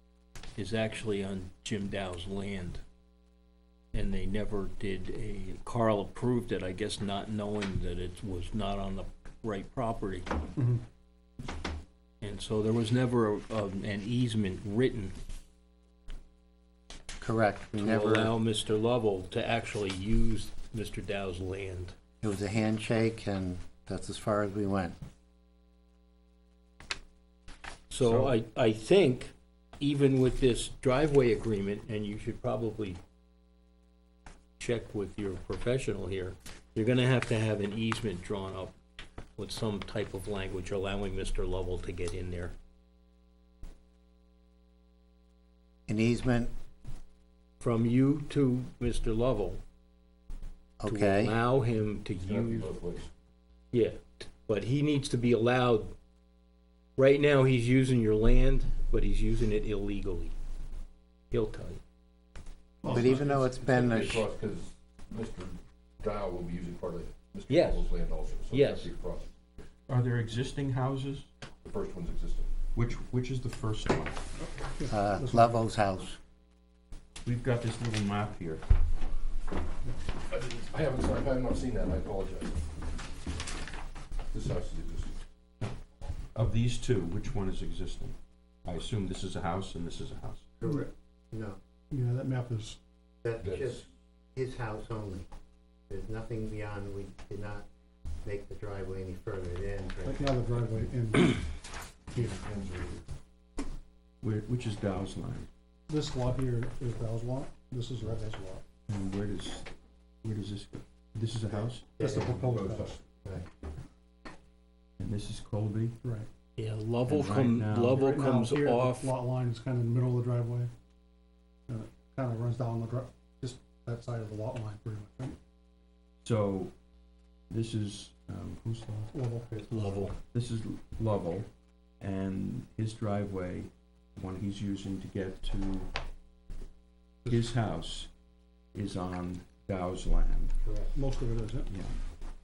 is actually on Jim Dow's land. And they never did a, Carl approved it, I guess not knowing that it was not on the right property. Mhm. And so there was never a- um, an easement written Correct, we to never... allow Mr. Lovell to actually use Mr. Dow's land. It was a handshake, and that's as far as we went. So I, I think even with this driveway agreement, and you should probably check with your professional here, you're gonna have to have an easement drawn up with some type of language allowing Mr. Lovell to get in there. An easement, From you to Mr. Lovell to okay, allow him to It's gonna be use, both ways. yeah, but he needs to be allowed. Right now, he's using your land, but he's using it illegally. He'll tell you. Well, but even though it's been a, sh- Because Mr. Dow will be using part of Mr. Yes. Lovell's land also, so Yes. it's gonna be across. Are there existing houses? The first one's existing. Which, which is the first one? uh, Lovell's house, We've got this little map here. I didn't- I haven't, sorry, I have not seen that, I apologize. This house is existing. Of these two, which one is existing? I assume this is a house and this is a house. Correct. no, Yeah, that map is, that's That's- just his house only. There's nothing beyond, we did not make the driveway any further than, like now the driveway in here. Where, which is Dow's line? This lot here is Val's lot, this is Red House lot. And where does, where does this go? This is a house That's the proposed house, and this is Colby? right. Yeah, Lovell And right come, now- Lovell Right now, comes here, the off, Lot line is kind of in the middle of the driveway. And it kind of runs down the, dri- just that side of the lot line pretty much, right? So this is, um, who's Lovell? Level. Lovell. This is Lovell and his driveway, one he's using to get to his house, is on Dow's land. correct. Most of it is, yeah. Yeah.